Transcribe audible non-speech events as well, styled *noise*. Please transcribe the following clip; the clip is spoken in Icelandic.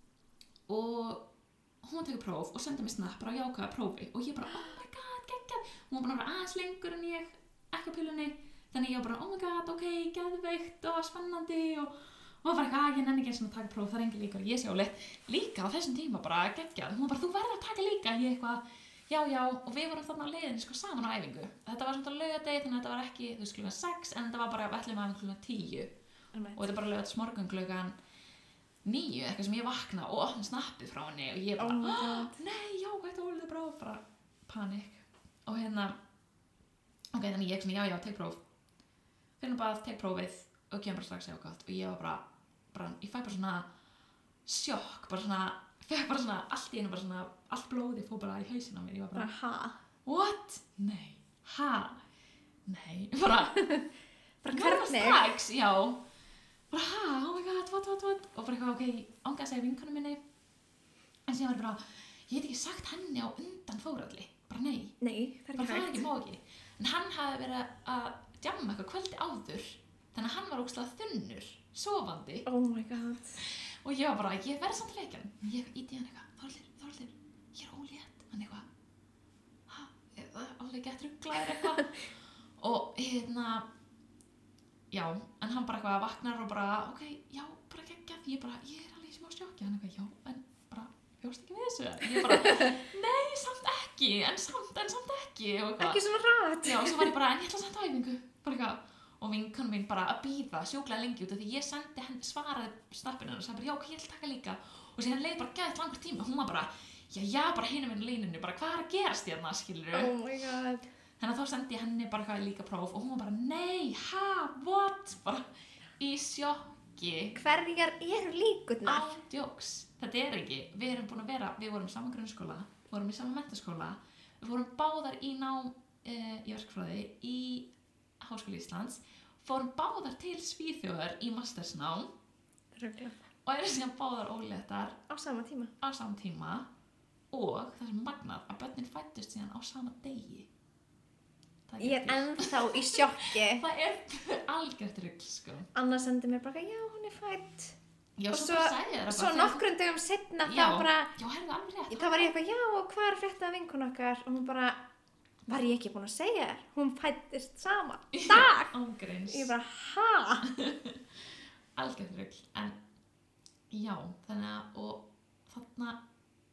og hún tekur próf og senda mér snap bara jákaða prófi og ég bara oh my god geggjað hún var búin að vera aðeins lengur en ég ekki á pilunni þannig ég var bara oh my god ok geðveikt og spennandi og og það var eitthvað að ég nenni ekki eins og að taka próf það er engin líkur ég sé á líka á þessum tíma bara geggjað hún var bara þú verður að taka líka ég eitthvað já já og við vorum þarna á leiðinni sko saman á æfingu þetta var svona lögadegi þannig að þetta var ekki þú veist klukkan 6 en þetta var bara við ætlum að klukkan 10 og einmitt. þetta er bara lögadis morgun klukkan 9 eitthvað sem ég vakna og opna snappið frá henni og ég Oh bara "Ah!" my god. nei já þetta var alveg bráð bara panik og hérna ok þannig ég svona já já tek próf finnum bara að tek prófið og kemur bara strax í ákvæmt og ég var bara, bara ég fæ bara svona sjokk bara svona *laughs* fekk bara svona allt í einu bara svona allt blóði fór bara í hausin á mér ég var Bara bara ha. what? nei, ha? nei, *laughs* bara Bara Ég var bara hvernig? strax, já bara ha, oh my god, what, what, what og bara eitthvað, ok, ánga að segja vinkonu minni en síðan var ég bara ég heit ekki sagt henni á undan fóralli bara nei, Nei, það er bara ekki það er hægt. ekki má ekki en hann hafði verið að djamma eitthvað kvöldi áður þannig að hann var ógstlega þunnur sofandi Oh my god. og ég var bara, ég verð samt leikjan ég íti hann eitthvað, Þorlur, Þorlur ég er ólétt, hann eitthvað ha, er það alveg gett rugglaður eitthvað og hérna já, en hann bara eitthvað vaknar og bara, ok, já, bara geggja því ég bara, ég er alveg í smá sjokki hann eitthvað, já, en bara, bjóst ekki við þessu ég bara, nei, samt ekki en samt, en samt ekki og eitthvað Ekki svona rætt. Já, og svo var ég bara, en ég ætla að senda á æfingu bara eitthvað, og vinkan mín bara að býða sjúklega lengi út af því ég sendi henn svaraði snappinu hennar og sagði bara, já, ok, ég ætla að taka líka og síðan leið bara gæðið langur tíma, hún var bara já, já, bara hinum minn líninu, bara hvað er að gerast hérna, skilur Oh my god. þannig að þá sendi ég henni bara eitthvað líka próf og hún var bara, nei, ha, what bara í sjokki Hverjar eru Ah. líkurnar? Ándjóks, þetta er ekki Við erum búin að vera, við vorum í sama grunnskóla vorum í sama mentaskóla við vorum báðar í nám uh, í verkfræði í Háskóla Íslands fórum báðar til Svíþjóðar í mastersnám Rugla. og erum síðan báðar óléttar Á sama tíma. á sama tíma og það sem magnað að börnin fættust síðan á sama degi Það Ég er getur- ennþá í sjokki. Það er *laughs* algjört rugl sko Anna sendi mér bara, já, hún er fætt. Já, Og svo, svo- bara sagði ég þér að Svo bara þegar- nokkrum dögum setna Já. þá bara, Já, herðu alveg rétt þá var ég eitthvað, já, og hvað er frétta af vinkun okkar? Og hún bara, var ég ekki búin að segja þér? Hún fættist *laughs* sama dag. Ángreins Ég bara, ha? algjörð rugl en já, þannig að og þarna